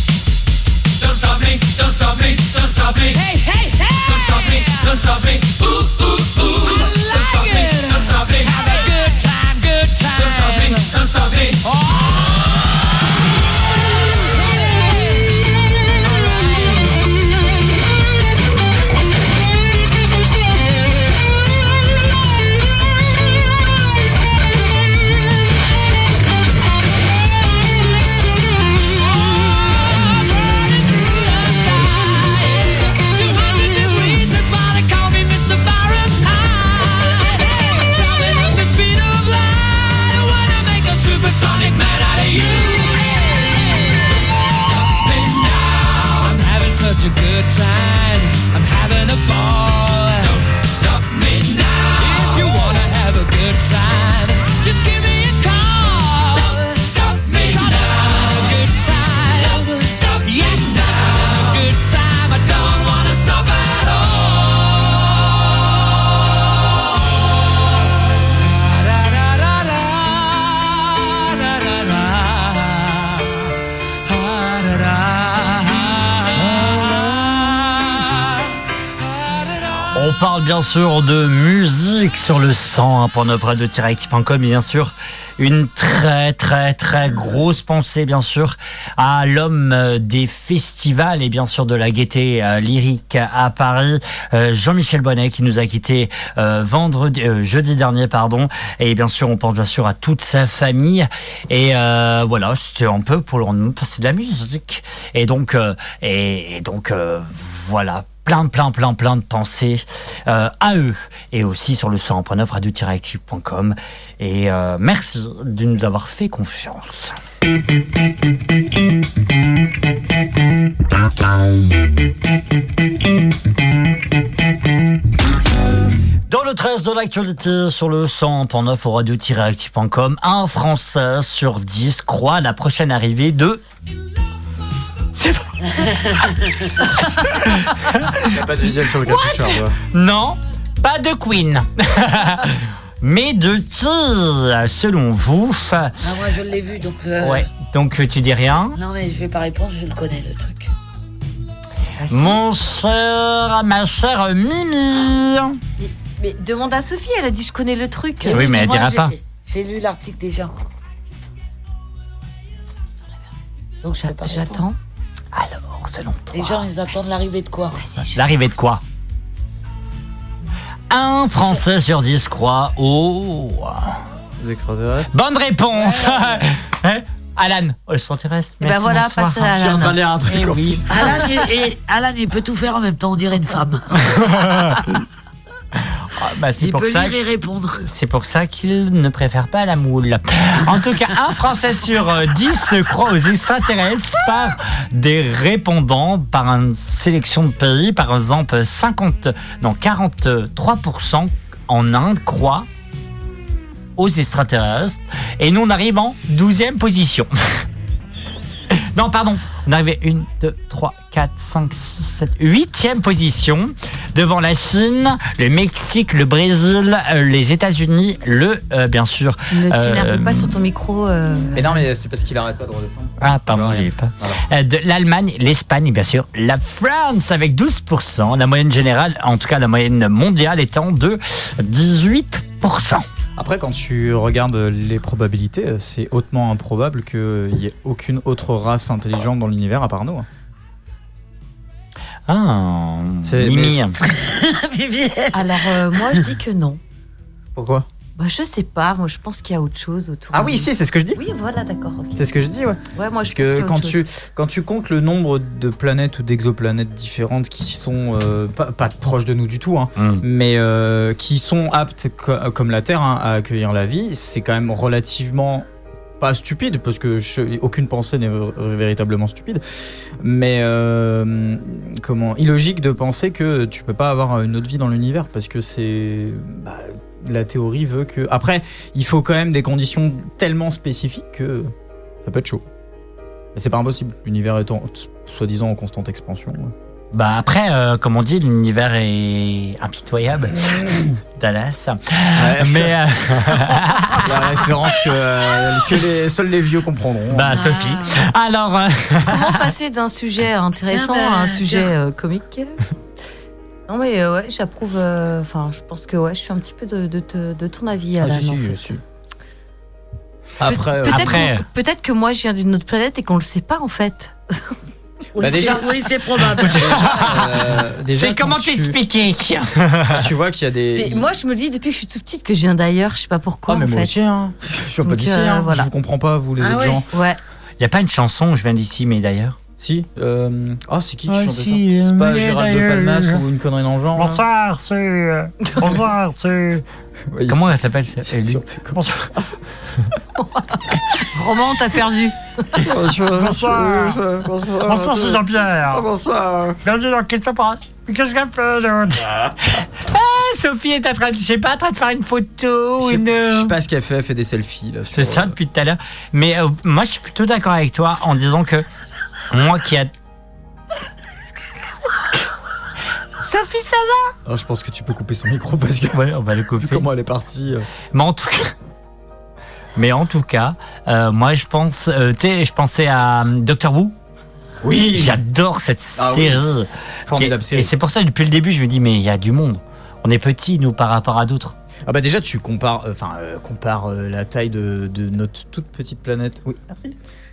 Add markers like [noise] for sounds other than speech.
Don't stop me, don't stop me, don't stop me. Hey, hey, hey! Don't stop me, don't stop me. Ooh, ooh, ooh. I like don't stop it. me, don't stop me. Have a good time, good time. Don't stop me, don't stop me. Sonic man out of you. Don't stop me now. I'm having such a good time. I'm having a ball. Don't stop me now. If you wanna have a good time, just give me a call. Don't stop me now. I'm having a good time. Don't stop me yes, now. I'm having a good time. I don't wanna stop at all. On parle bien sûr de musique sur le 101.9 radio-x.com bien sûr. Une très très très grosse pensée bien sûr à l'homme euh, des festivals et bien sûr de la gaieté euh, lyrique à Paris, euh, Jean-Michel Bonnet qui nous a quitté vendredi, euh, jeudi dernier pardon. Et bien sûr on pense bien sûr à toute sa famille. Et euh, voilà c'était un peu pour le c'est de la musique. Et donc euh, et, et donc euh, voilà plein, plein, plein, plein de pensées euh, à eux et aussi sur le 101.9 radio-active.com. Et euh, merci de nous avoir fait confiance. Dans le 13 de l'actualité, sur le 100.9 au radio-active.com, un Français sur 10 croit à la prochaine arrivée de... Il n'y a pas de visuel sur le capuchon. moi. Non, pas de Queen. [laughs] Mais de qui, selon vous Ah, moi, je l'ai vu, donc. euh, Ouais, donc tu dis rien. Non, mais je vais pas répondre, je le connais, le truc. Ah, Mon cher, ma chère Mimi. Mais, mais demande à Sophie, elle a dit je connais le truc. Oui, mais elle Moi, dira j'ai- pas. J'ai lu l'article déjà. Donc, je peux pas J'attends. Alors, selon toi. Les gens, ils attendent l'arrivée de quoi L'arrivée de quoi Un Français sur 10 croit au... Des extraterrestres. Bonne réponse [laughs] Hein Alan, oh, extraterrestre, Eh ben merci, voilà, bonsoir. passez à Je suis en Alan. train de lire un truc, Eh en oui. Alan, il- et- Alan, il peut tout faire en même temps, on dirait une femme. Ah, bah, c'est Il pour peut ça lire et que- répondre. [laughs] C'est pour ça qu'il ne préfère pas la moule. En tout cas, un Français sur euh, 10 se croit aux s'intéresse par des répondants, par une sélection de pays. Par exemple, 50, non, 43% en Inde croient aux extraterrestres. Et nous, on arrive en 12e position. [laughs] Non, pardon. On arrivait 1, 2, 3, 4, 5, 6, 7, 8e position. Devant la Chine, le Mexique, le Brésil, euh, les États-Unis, le. euh, bien sûr. Ne euh, t'énerve pas sur ton micro. euh. Mais non, mais c'est parce qu'il arrête pas de redescendre. Ah, pardon, j'ai eu pas. Euh, de l'Allemagne, l'Espagne et bien sûr la France avec 12%. La moyenne générale, en tout cas la moyenne mondiale, étant de 18%. Après, quand tu regardes les probabilités, euh, c'est hautement improbable qu'il n'y ait aucune autre race intelligente dans l'univers à part nous. Ah, Mimi. Alors, euh, moi, [laughs] je dis que non. Pourquoi Bah, je sais pas, moi je pense qu'il y a autre chose autour. Ah oui, si, c'est ce que je dis. Oui, voilà, d'accord. ok. C'est ce que je dis, ouais. Ouais, moi Parce je pense qu'il que y a quand autre tu, chose. quand tu comptes le nombre de planètes ou d'exoplanètes différentes qui sont euh, pas, pas proches de nous du tout, hein, Hmm. mais euh, qui sont aptes co- comme la Terre hein, à accueillir la vie, c'est quand même relativement pas stupide parce que je- aucune pensée n'est v- véritablement stupide, mais euh, comment illogique de penser que tu peux pas avoir une autre vie dans l'univers parce que c'est bah, la théorie veut que après il faut quand même des conditions tellement spécifiques que ça peut être chaud. Mais c'est pas impossible, l'univers étant soi-disant en constante expansion. Bah après, euh, comme on dit, l'univers est impitoyable. Dallas. [laughs] Mais euh, La référence que, euh, que les, seuls les vieux comprendront. Bah Sophie. Alors. euh, Comment passer d'un sujet intéressant Tiens, bah, ben, à un sujet tiens. [laughs] euh, comique Non, mais euh, ouais, j'approuve. euh, Enfin, je pense que ouais, je suis un petit peu de, de te- de ton avis, Ah, Alan. en fait. Après, euh, Peut-être qu'on- peut-être que moi je viens d'une autre planète et qu'on le sait pas en fait. Bah, déjà- oui, [laughs] c'est probable. ah, euh, [laughs] C'est comment t'expliquer [laughs] Tu vois qu'il y a Mais des. moi je me dis depuis que je suis toute petite que je viens d'ailleurs, je sais pas pourquoi Ah, mais en moi fait. aussi, hein. Je suis pas Donc, d'ici, euh, hein. voilà. je vous comprends pas, vous les Ah autres ouais gens. Ouais. Y a pas une chanson, je viens d'ici, mais d'ailleurs. Si. euh, Ah, c'est qui qui Ah, chantait si, euh, ça C'est pas mais Gérald de d'ailleurs. Palmas ou une connerie dans le genre là Bonsoir, Ah, c'est. Bonsoir, c'est. Comment elle s'appelle cette élue Bonsoir. [laughs] Roman, t'as perdu. Bonsoir. Bonsoir, c'est Jean-Pierre. Bonsoir. Bienvenue dans Qu'est-ce que Mais Qu'est-ce qu'elle fait, l'autre Ah, Sophie est en train de, je sais pas, en train de faire une Je photo, sais- une. euh, je sais pas ce qu'elle fait, elle fait des selfies là. euh, C'est ça depuis tout à l'heure. Mais euh, moi, je suis plutôt d'accord avec toi en disant que moi qui a. Sophie, ça va Ah, je pense que tu peux couper son micro parce que. [laughs] Ouais, on va le couper. Comment elle est partie euh. Mais en tout cas. Mais en tout cas, euh, moi, je pense. euh, tu sais, je pensais à euh, Doctor Who. Oui. J'adore cette Ah oui. série. Formidable Qui- série. Et c'est pour ça, depuis le début, je me dis, mais il y a du monde. On est petits, nous, par rapport à d'autres. Ah bah déjà tu compares, euh, enfin euh, compares euh, la taille de, de notre toute petite planète. Oui, merci.